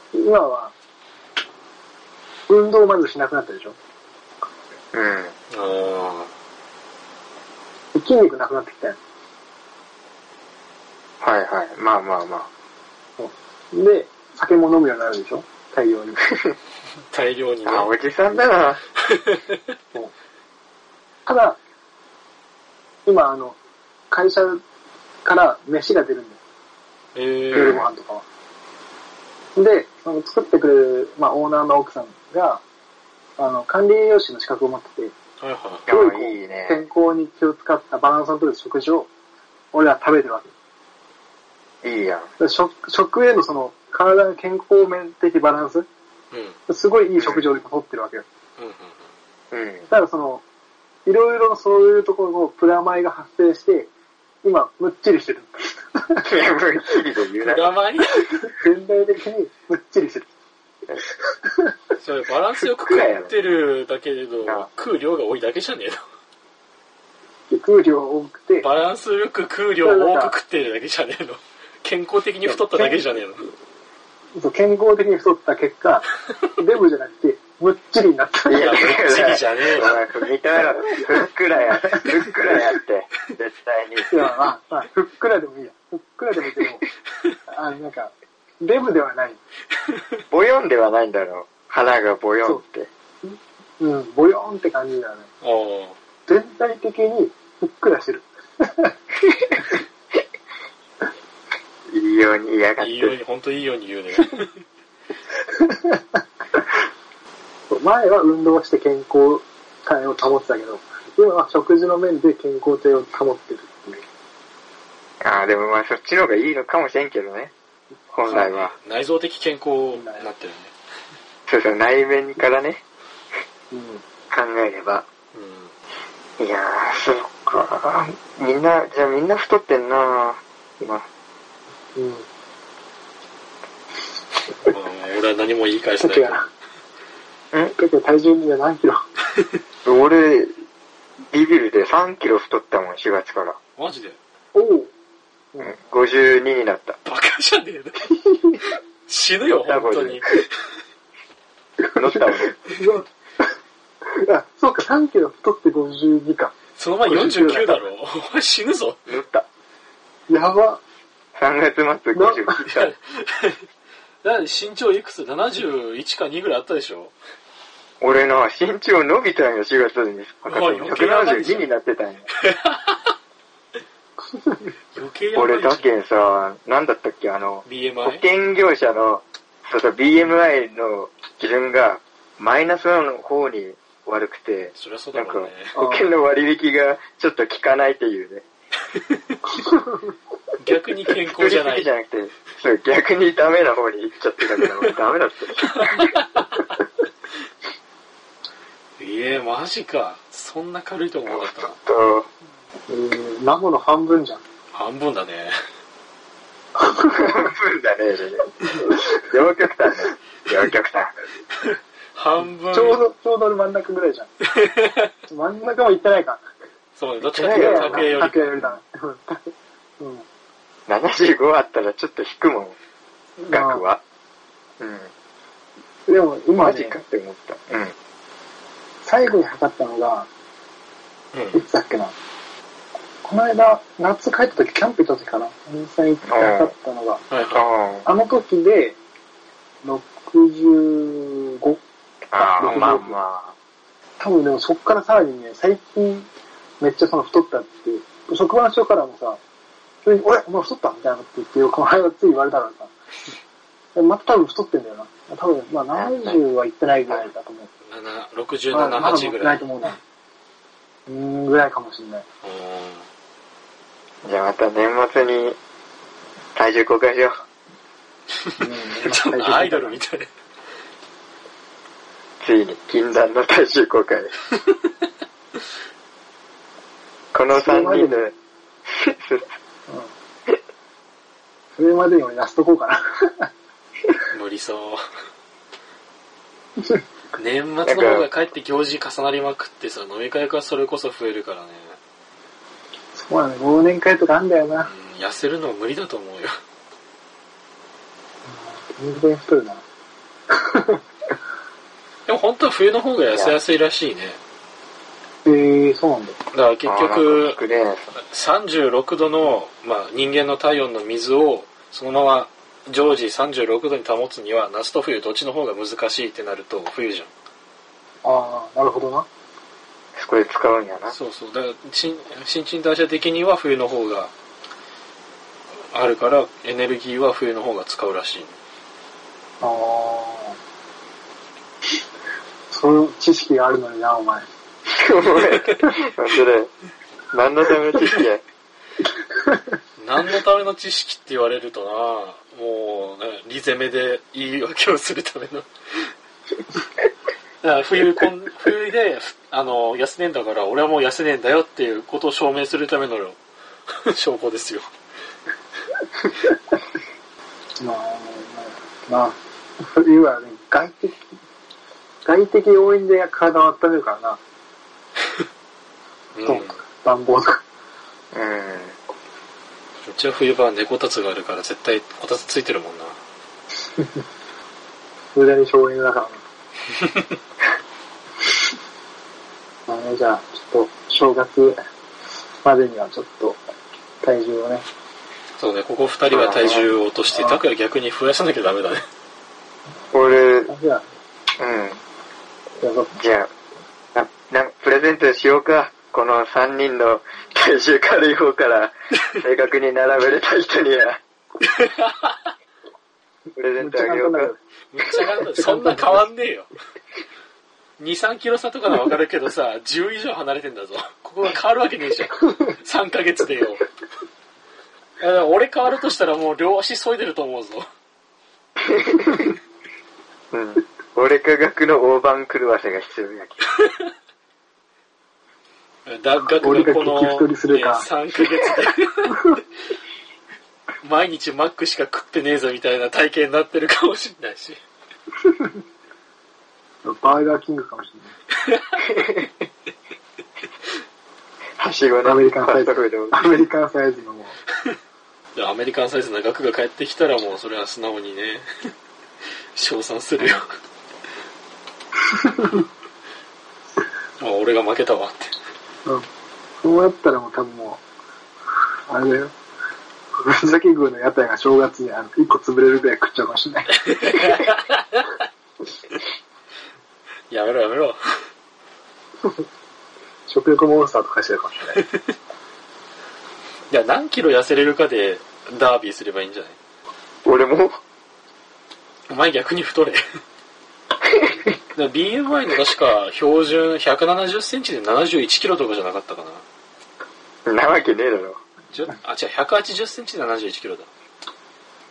い。うん。今は、運動をまずしなくなったでしょ。うん。あで筋肉なくなってきたよ。はいはい。まあまあまで、酒も飲むようになるでしょ大量に。大量にね。あ、おじさんだな。ただ、今、あの、会社から飯が出るんだよ。え夜ーご飯とかは。で、その作ってくれる、まあ、オーナーの奥さんが、あの、管理栄養士の資格を持ってて、はいはすごいこういいね。健康に気を使ったバランスの取れた食事を、俺らは食べてるわけ。いいやん。で食食へのその、体の健康面的バランい。ス、うん。うんすごいいい食事を取ってるわけよ。うん うん。ただその、いろいろそういうところのプラマイが発生して、今、むっちりしてる。むっちりと言ううん。な。裏回り全体的にむっちりしてる。それバランスよく食ってるだけれどなあ、食う量が多いだけじゃねえの。食う量多くて、バランスよく食う量を多く食ってるだけじゃねえの。健康的に太っただけじゃねえの。そう健康的に太った結果、デブじゃなくて、むっちりになった。いや、ぶっちりじゃねえおよ。前、ふみたいな。ふっくらや。ふっくらやって。絶対に。いや、まあ、まあ、ふっくらでもいいや。ふっくらでもいいけど、あの、なんか、デブではない。ボヨンではないんだろう。腹がボヨンって。うん、ボヨーンって感じだよね。ああ。全体的にふっくらしてる。 いいように嫌がっいいてようる。に、本当いいように言うね。前は運動して健康体を保ってたけど、今は食事の面で健康体を保ってるっていう。ああ、でもまあそっちの方がいいのかもしれんけどね。本来は。内臓的健康になってるね。そうそう、内面からね、うん。考えれば。うん。いやー、そっか。みんな、じゃあみんな太ってんな今。うん。まあ、俺は何も言い返せさなっいけきど。は、さっきは体重が何キロ俺、ビビるで3キロ太ったもん、4月から。マジでおう。うん、52になった。バカじゃねえ の死ぬよ、本当に。乗ったもん。あ、そうか、3キロ太って52か。その前49だろ。お前死ぬ ぞ。乗った。やば。 3月末50切った。 だって身長いくつ ?71 か2ぐらいあったでしょ俺な、身長伸びたんよ、4月に。わ余計な感じ172になってたんよ。余計やば俺、いじゃだん。けんさ、なんだったっけ、あの、保 BMI? 険業者の、そうそう、BMI の基準が、マイナスの方に悪くて、そりゃそうなだんかろうね。、あー保険の割引がちょっと効かないっていうね。逆に健康じゃな太りすぎいじ。ゃなくて、そう、逆にダメな方に行っちゃってたから、俺ダメだって。いえ、マジか。そんな軽いと思わなかったな。と、 えー、ナモの半分じゃん。半分だ ね。半分だね、両極端ね。両極端。半分。ちょうど、ちょうど真ん中ぐらいじゃん。真ん中も行ってないか。そうね。どっちかっていうと、な拓也より。拓也よりだね。うん。 75あったらちょっと引くもん、 額は。うん。うんでも、今マジねか、って思った。うん。最後に測ったのが、うんい。つだっけな。この間、夏帰った時、キャンプ行った時かな。温泉行って測ったのが、はいはい。ああの時で、65。あ、ああ、まあま多分でもそっからさらにね、最近、めっちゃその太ったっていう、職場の人からもさ、急に、俺、お前太ったみたいなこと言って、この間つい言われたからさ。でまた多分太ってんだよな。多分、まあ70は行ってないぐらいだと思う。 7まあ、 67、まだ8乗っぐてならいいと。思うな。うーん、ぐらいかもしんない。うんあ。じゃあまた年末に体重公開しよう。うんちょっとアイドルみたいな。ついに禁断の体重公開。この3人の、 うんそれまでに俺ラストこうかな。 無理そう。年末の方が帰って行事重なりまくってさ、飲み会がそれこそ増えるからね。そうだね、忘年会とかあんだよな。うん、痩せるの無理だと思うよ。全然太るな。でも本当は冬の方が痩せやすいらしいね。えー、そうなんだ。だから結局、ああなんか聞くね36度の、まあ、人間の体温の水をそのまま常時36度に保つには夏と冬どっちの方が難しいってなると冬じゃんああ、なるほどな。そこで使うんや な。そうそうだから新新陳代謝的には冬の方があるからエネルギーは冬の方が使うらしいああ。そういう知識があるのにな、お前。お前、それ、何のための知識や。何のための知識って言われるとなもうねリゼメで言い訳をするためのだから冬こん冬であの痩せねえんだから俺はもう痩せねえんだよっていうことを証明するための証拠ですよまあ、まあ、冬はね、外的、外的要因で体を温めるからな。うんそうか暖房とか。うん。うちは冬場は猫たつがあるから絶対こたつついてるもんな無駄に省エネだ からな。まあね、じゃあ、ちょっと、正月までにはちょっと、体重をね、そうねここ2人は体重を落としてあー拓也逆に増やさなきゃダメだね俺、うん。じゃあ、やばじゃあ、な、な、プレゼントしようか。この3人の体重軽い方から、正確に並べれた人には。プレゼめっンちトゃあげよ簡単うだけかど。。めっちゃ簡単そんな変わんねえよ23キロ差とかならわかるけどさ10以上離れてんだぞここが変わるわけねえじゃん3ヶ月でよいや俺変わるとしたらもう両足削いでると思うぞうん。俺科学の大盤狂わせが必要やけだ学俺ががこの、激太りするかえー3ヶ月で毎日マックしか食ってねえぞみたいな体型になってるかもしんないしバーガーキングかもしれない。はしごのアメリカンフサァイスズトフード。。アメリカンサイズのもう。でアメリカンサイズな額が返ってきたらもうそれは素直にね 称賛するよあ俺が負けたわってうん。そうやったらもう多分もう、あれだよ。ふざけ具の屋台が正月にあの1個潰れるぐらい食っちゃうかもしれない。やめろやめろ食欲モンスターとかしてるかもしれない。いや何キロ痩せれるかでダービーすればいいんじゃない俺もお前逆に太れで BMI の確か標準1 7 0センチで7 1キロとかじゃなかったかななわけねえだろ。じゅあ違う1 8 0センチで7 1キロだ